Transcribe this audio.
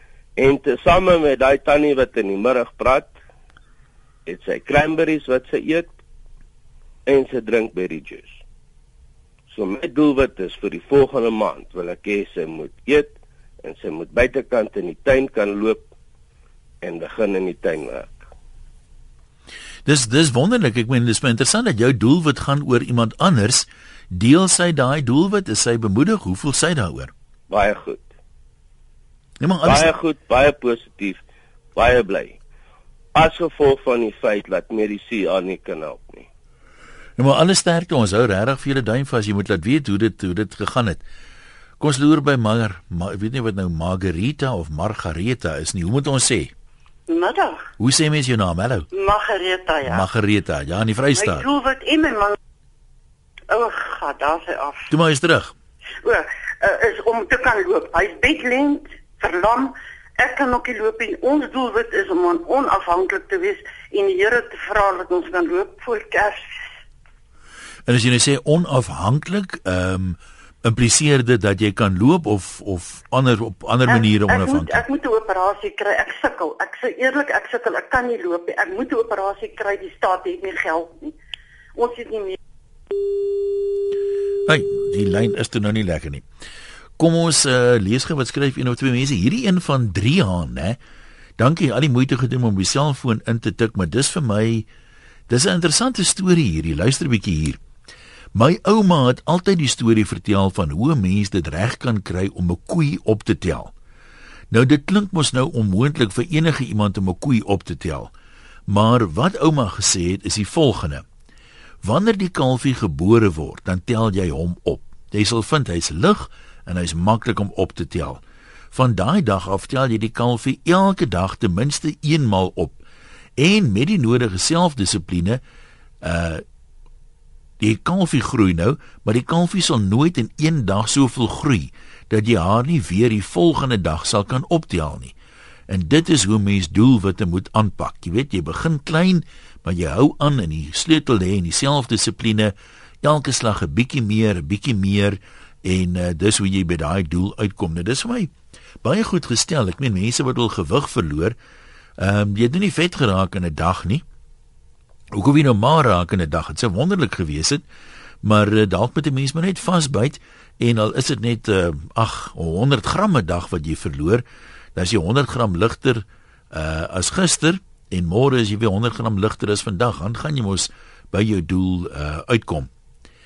En tesame met daai tannie wat in die middag praat, het sy cranberries wat sy eet en sy drink berry juice. So my doelwit is vir die volgende maand wil ek hê sy moet eet en sy moet buitekant in die tuin kan loop en begin in die tuin werk. Dis dis wonderlik. Ek meen dis baie interessant dat jou doelwit gaan oor iemand anders. Deel sy daai doelwit, is sy bemoedig? Hoe voel sy daaroor? Baie goed. Nee, maar alles Baie goed, baie positief, baie bly. As gevolg van die feit dat medisyne haar nie kan help nie. Ja, maar alles sterkte ons hou regtig vir julle duim vas. Jy moet laat weet hoe dit hoe dit gegaan het. Kom ons loer by Mar, maar ek weet nie wat nou Margarita of Margareta is nie. Hoe moet ons sê? Middag. Hoe sê mens jou naam? Hallo. Margareta ja. Margareta. Ja, in die Ek Vrystaat. doel wat in my man. O, god, daar sy af. Toe maar eens terug. O, uh, is om te kan loop. Hy's bedlend, verlam. Ek kan ook nie loop nie. Ons doelwit is om on onafhanklik te wees en die Here te vra dat ons kan loop voor Kers. En as jy nou sê onafhanklik, ehm um, impliseer dit dat jy kan loop of of ander op ander maniere ek, ek moet onafhanklik. ek moet 'n operasie kry. Ek sukkel. Ek sê eerlik, ek sukkel. Ek kan nie loop nie. Ek moet 'n operasie kry. Die staat het nie geld nie. Ons het nie meer Hey, die lyn is toe nou nie lekker nie. Kom ons uh, lees gou wat skryf een of twee mense. Hierdie een van 3 aan, hè. Dankie al die moeite gedoen om my selfoon in te tik, maar dis vir my dis 'n interessante storie hierdie. Luister 'n bietjie hier. My ouma het altyd die storie vertel van hoe 'n mens dit reg kan kry om 'n koei op te tel. Nou dit klink mos nou onmoontlik vir enige iemand om 'n koei op te tel. Maar wat ouma gesê het is die volgende: Wanneer die kalfie gebore word, dan tel jy hom op. Jy sal vind hy's lig en hy's maklik om op te tel. Van daai dag af tel jy die kalfie elke dag ten minste eenmal op. En met die nodige selfdissipline uh die kalfie groei nou, maar die kalfie sal nooit in een dag soveel groei dat jy haar nie weer die volgende dag sal kan optel nie. En dit is hoe mens doelwitte moet aanpak. Jy weet, jy begin klein, maar jy hou aan in die sleutel lê in die selfdissipline. Elke slag 'n bietjie meer, 'n bietjie meer en uh, dis hoe jy by daai doel uitkom. Nou dis vir my baie goed gestel. Ek meen mense wat wil gewig verloor, ehm um, jy doen nie vet geraak in 'n dag nie. Hoe kom jy nou maar raak in 'n dag? Dit sou wonderlik gewees het. Maar uh, dalk moet 'n mens maar net vasbyt en al is dit net uh, ag 100 gram 'n dag wat jy verloor, dan is jy 100 gram ligter uh, as gister en môre is jy weer 100 gram ligter as vandag. Dan gaan jy mos by jou doel uh, uitkom.